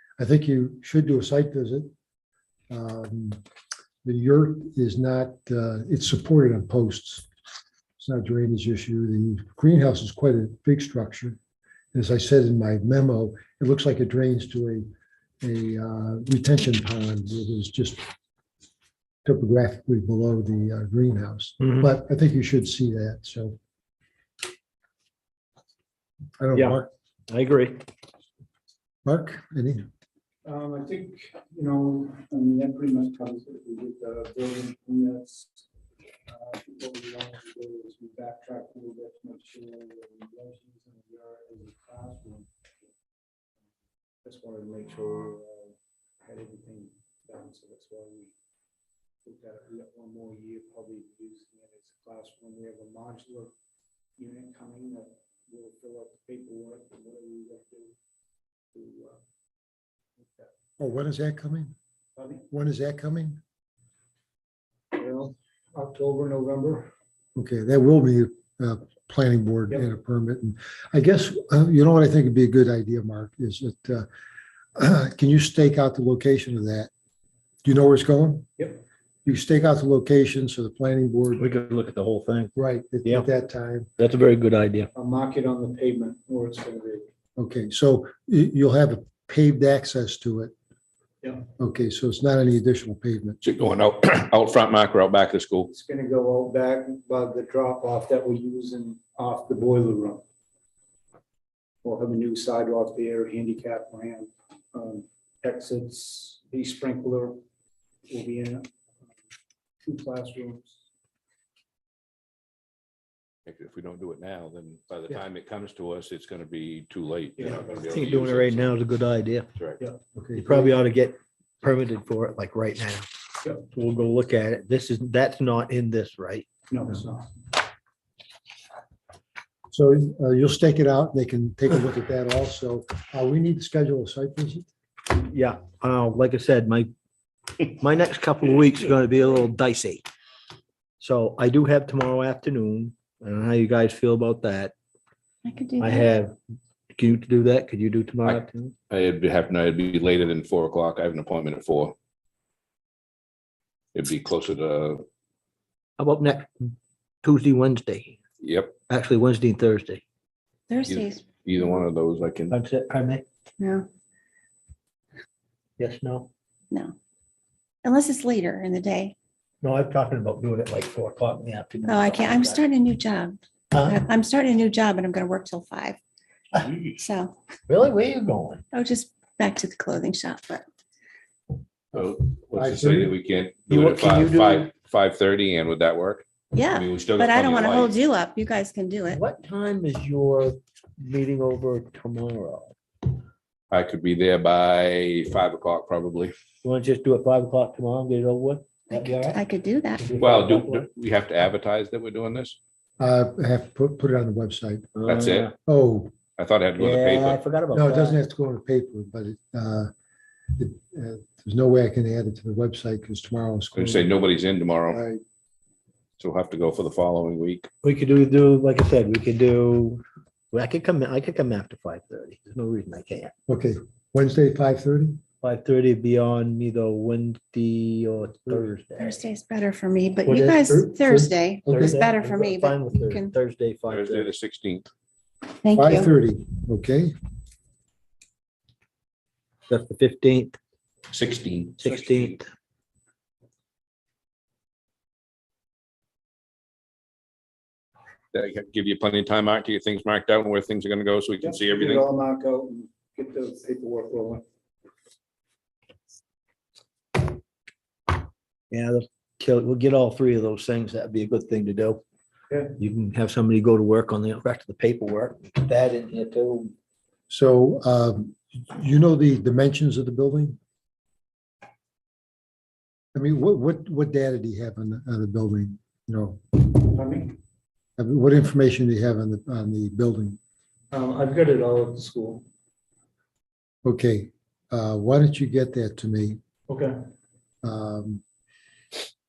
I think you should do a site visit. Um, The yurt is not, uh, it's supported on posts. It's not a drainage issue. The greenhouse is quite a big structure. As I said in my memo, it looks like it drains to a, a uh, retention pond that is just topographically below the uh, greenhouse. Mhm. But I think you should see that, so. I don't, Yeah. know, Mark, I agree. Mark, any, Um, I think, you know, I mean, that pretty much covers it. We did the building permits. Uh, What we wanted to do is we backtracked a little bit to make sure that the relations in the yard and the classroom. Just wanted to make sure we had everything done, so that's why we looked at it. We got one more year probably using it as a classroom. We have a modular unit coming that will fill out the paperwork and whatever we have to do to, uh, make that oh, when is that coming? Pardon me? When is that coming? Well, October, November. Okay, that will be a planning board Yep. and a permit. And I guess, uh, you know what I think would be a good idea, Mark, is that, uh, can you stake out the location of that? Do you know where it's going? Yep. You stake out the location so the planning board, We could look at the whole thing. right, at- Yeah. at that time. That's a very good idea. I'll mark it on the pavement where it's gonna be. Okay, so you, you'll have paved access to it. Yep. Okay, so it's not any additional pavement. Is it going out, out front, Mark, or out back of the school? It's gonna go out back by the drop off that we're using off the boiler room. We'll have a new sidewalk there, handicap ramp, um, exits, the sprinkler will be in it. Two classrooms. If we don't do it now, then by the Yeah. time it comes to us, it's gonna be too late. They're Yeah. not gonna I be able think to doing it use right now is a good idea. That's right. Okay. You probably ought to get permitted for it like right now. Yep. We'll go look at it. This is, that's not in this, right? No, it's not. So uh, you'll stake it out. They can take a look at that also. Uh, We need to schedule a site visit. Yeah. Uh, like I said, my, my next couple of weeks are gonna be a little dicey. So I do have tomorrow afternoon. I don't know how you guys feel about that. I could do I that. have, can you do that? Could you do tomorrow I- afternoon? It'd be happening, it'd be later than four o'clock. I have an appointment at four. It'd be closer to, How about next Tuesday, Wednesday? yep, Actually, Wednesday and Thursday. Thursdays, either one of those I can. That's it, pardon me? no, Yes, no? no. Unless it's later in the day. No, I'm talking about doing it like four o'clock in the afternoon. Oh, I can't, I'm starting a new job. Huh? I'm starting a new job and I'm gonna work till five. So, Really? Where you going? oh, just back to the clothing shop, but So, What's to say that we can't You- do it at can you five, do- five, five thirty, and would that work? I yeah, mean, we still got but I don't plenty want of to hold light. you up. You guys can do it. What time is your meeting over tomorrow? I could be there by five o'clock probably. You want to just do it five o'clock tomorrow and get it over with? I That'd be all could- right? I could do that. Do five Well, do, o'clock do we have to advertise that we're doing this? Uh, I Have to put, put it on the website. one? That's Uh, it? Oh, I thought I had to go to the Yeah, I paper. forgot about that. No, it doesn't have to go on the paper, but it, uh, it, uh, there's no way I can add it to the website because tomorrow is. They say nobody's in tomorrow. Right, So we'll have to go for the following week. We could do, do, like I said, we could do, well, I could come, I could come after five thirty. There's no reason I can't. okay, Wednesday, five thirty? Five thirty beyond either Wednesday or Thursday. Thursday's better for me, but What you is guys, Thur- Thur- Thursday is Thursday? better I'm for me, fine but with you Thurs- can, Thursday, five Thursday, thirty. the sixteenth. thank Five you. thirty, okay, That's the fifteenth, Sixteen. sixteenth. That give you plenty of time, Mark, to get things marked out and where things are gonna go, so we can see Get it everything. all marked out and get the paperwork rolling. Yeah, let's kill, we'll get all three of those things. That'd be a good thing to do. Yeah. You can have somebody go to work on the rest of the paperwork, put that in here too. so, um, you know the dimensions of the building? I mean, what, what, what data do you have on, the- on the building, you know, Pardon me? I mean, what information do you have on the, on the building? Um, I've got it all at the school. Okay, uh, why don't you get that to me? Okay. Um